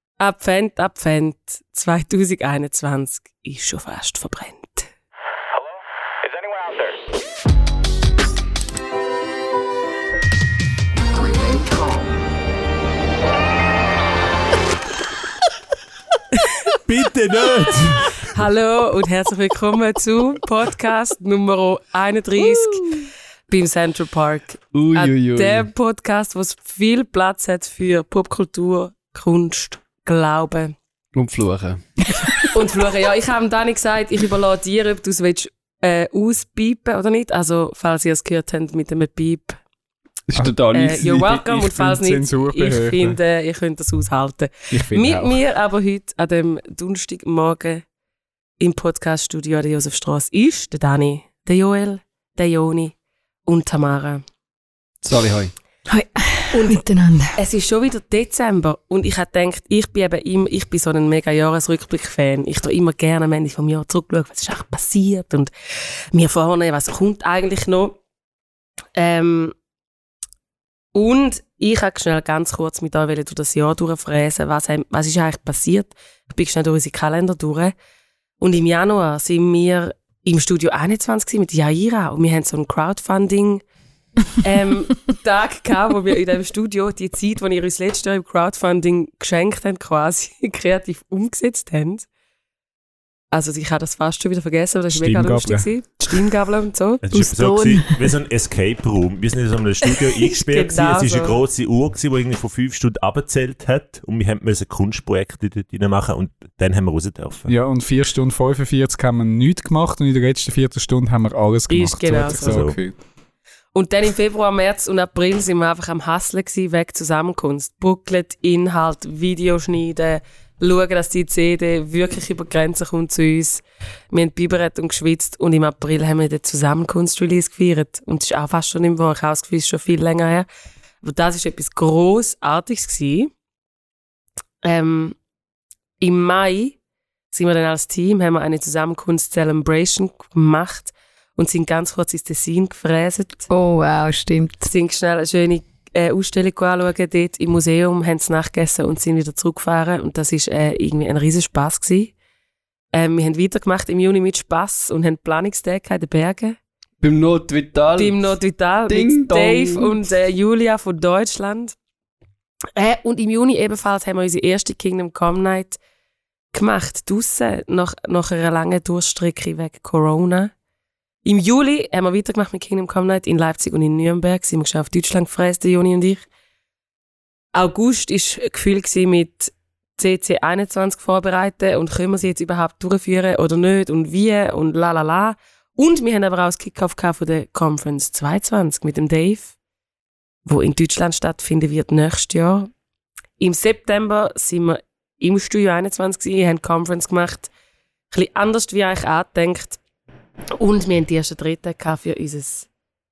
Advent, Advent 2021 ist schon fast verbrennt. Is anyone out there? Bitte nicht! Hallo und herzlich willkommen zu Podcast Nummer 31 beim Central Park. Ui, An ui, ui. Der Podcast, wo es viel Platz hat für Popkultur, Kunst, Glauben Und fluchen. und Fluchen. Ja, ich habe Dani gesagt, ich überlasse dir, ob du es willst, äh, auspiepen oder nicht. Also, falls ihr es gehört habt mit dem Piep, Ist der Dani? äh, you're welcome. ich und falls nicht, ich finde, ihr könnt das aushalten. Mit auch. mir aber heute an dem Donnerstagmorgen im Podcaststudio an der Josefstrasse ist der Dani, der Joel, der Joni und Tamara. Sali, hoi. Hoi, miteinander. Es ist schon wieder Dezember und ich habe gedacht, ich bin eben immer, ich bin so ein mega Jahresrückblick-Fan. Ich tue immer gerne am Ende vom Jahr zurückschauen, was ist eigentlich passiert und mir vorne, was kommt eigentlich noch. Ähm, und ich habe schnell ganz kurz mit euch durch das Jahr durchfräsen, was, haben- was ist eigentlich passiert. Ich bin schnell durch unsere Kalender durch. Und im Januar sind wir im Studio 21 gewesen mit Jaira und wir haben so ein Crowdfunding ähm, Tag gehabt, wo wir in dem Studio die Zeit, die ihr uns letztes Jahr im Crowdfunding geschenkt habt, quasi kreativ umgesetzt haben. Also ich habe das fast schon wieder vergessen, aber das war mega lustig. Stimmgabel. gewesen. Die Stimmgabel und so. Es war so gewesen, wie so ein Escape Room. Wir sind in so einem Studio eingesperrt. Genau gewesen. Es war so. eine grosse Uhr, gewesen, die irgendwie von fünf Stunden abgezählt hat. Und wir haben müssen Kunstprojekte dort rein machen und dann haben wir raus dürfen. Ja, und 4 Stunden 45 haben wir nichts gemacht und in der letzten Viertelstunde haben wir alles gemacht. Ist genau so. so So. Und dann im Februar, März und April sind wir einfach am Hustlen gewesen, weg Zusammenkunft. Booklet, Inhalt, Videoschneiden, schauen, dass die CD wirklich über Grenzen kommt zu uns. Wir haben biberet und geschwitzt und im April haben wir den Zusammenkunft-Release gefeiert. Und das ist auch fast schon im habe das ist schon viel länger her. Aber das ist etwas Grossartiges gewesen. Ähm, Im Mai sind wir dann als Team, haben wir eine Zusammenkunft-Celebration gemacht und sind ganz kurz ins Tessin gefräset Oh wow, stimmt. sind schnell eine schöne äh, Ausstellung anschauen dort im Museum, haben es nachgegessen und sind wieder zurückgefahren. Und das ist äh, irgendwie ein riesen Spass gewesen. Ähm, wir haben weitergemacht im Juni mit Spass und haben Planungstag in den Bergen. Beim Notvital. Beim Nordvital Ding mit dong. Dave und äh, Julia von Deutschland. Äh, und im Juni ebenfalls haben wir unsere erste Kingdom Come Night gemacht, draussen, nach, nach einer langen Durchstrecke wegen Corona. Im Juli haben wir weitergemacht mit Kingdom Come Night in Leipzig und in Nürnberg. Sind wir schon auf Deutschland gefräst, der Juni und ich. August war Gefühl gewesen mit CC 21 vorbereiten und können wir sie jetzt überhaupt durchführen oder nicht und wie und la la la. Und wir haben aber auch das Kickoff von der Conference 22 mit dem Dave, wo in Deutschland stattfinden wird nächstes Jahr. Im September sind wir im Studio 21 gewesen, haben Conference gemacht. Ein bisschen anders wie eigentlich angedenkt. Und wir haben die ersten gehabt für unser